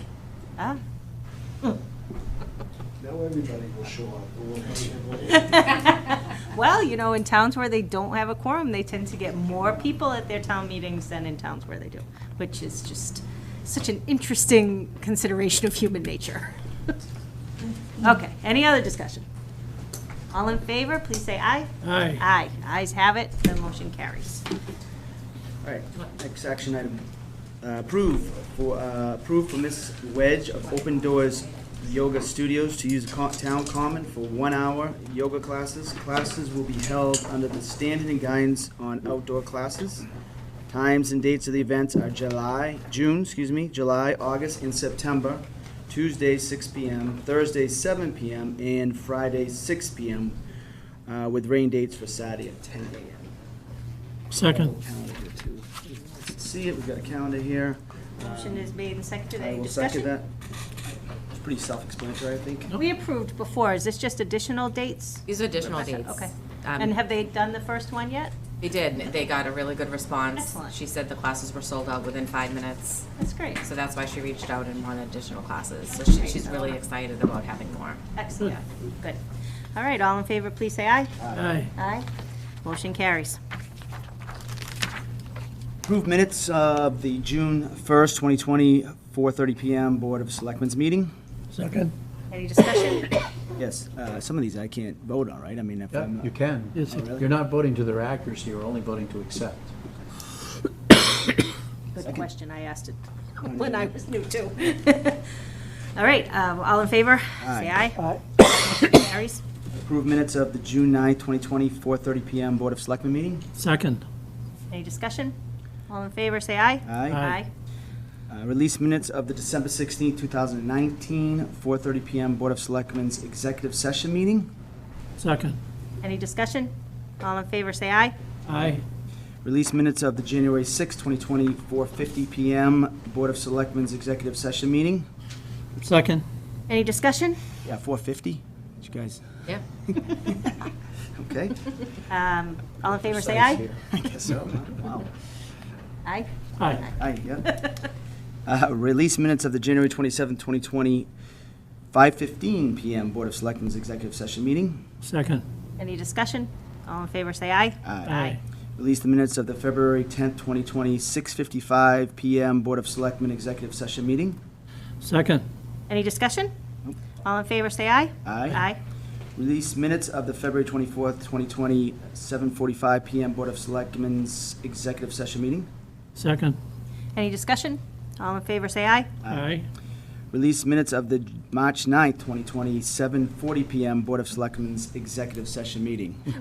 Ah, Now everybody will show up. We'll have Well, you know, in towns where they don't have a quorum, they tend to get more people at their town meetings than in towns where they do, which is just such an interesting consideration of human nature. Okay, any other discussion? All in favor, please say aye. Aye. Aye. Ayes have it, the motion carries. All right, next action item. Uh, Approve for, uh, approve for Miss Wedge of Open Doors Yoga Studios to use co- town common for one-hour yoga classes. Classes will be held under the standard and guidance on outdoor classes. Times and dates of the events are July, June, excuse me, July, August, and September. Tuesday, six PM, Thursday, seven PM, and Friday, six PM, uh, with rain dates for Saturday at ten AM. Second. Calendar here, too. See it, we've got a calendar here. Motion is made and seconded. I Any will second discussion? that. It's pretty self-explanatory, I think. We approved before. Is this just additional dates? These are additional dates. Okay. Um, And have they done the first one yet? They did, and they got a really good response. Excellent. She said the classes were sold out within five minutes, That's great. so that's why she reached out and wanted additional classes. So she- she's really excited about having more. Excellent, good. All right, all in favor, please say aye. Aye. Aye. Motion carries. Approved minutes of the June 1st, 2020, 4:30 PM Board of Selectmen's meeting. Second. Any discussion? Yes, uh, some of these I can't vote on, right? I mean, if Yeah, I'm, you can. Yes, it- You're not voting to their accuracy, you're only voting to accept. Good question, I asked it when I was new too. All right, um, all in favor, say Aye. aye. Aye. Carries. approved minutes of the June 9th, 2020, 4:30 PM Board of Selectmen meeting. Second. Any discussion? All in favor, say aye. Aye. Aye. Uh, Release minutes of the December 16th, 2019, 4:30 PM Board of Selectmen's Executive Session meeting. Second. Any discussion? All in favor, say aye. Aye. Release minutes of the January 6, 2020, 4:50 PM Board of Selectmen's Executive Session Meeting. Second. Any discussion? Yeah, 4:50? Did you guys, Yeah. okay? Um, all in favor, say aye. I guess so. Wow. Aye. Aye. Aye, yeah. Uh, Release minutes of the January 27, 2020, 5:15 PM Board of Selectmen's Executive Session Meeting. Second. Any discussion? All in favor, say aye. Aye. Uh, Release the minutes of the February 10, 2020, 6:55 PM Board of Selectmen Executive Session Meeting. Second. Any discussion? All in favor, say aye. Aye. Aye. Release minutes of the February 24th, 2020, 7:45 PM Board of Selectmen's Executive Session Meeting. Second. Any discussion? All in favor, say aye. Aye. Release minutes of the March 9th, 2020, 7:40 PM Board of Selectmen's Executive Session Meeting.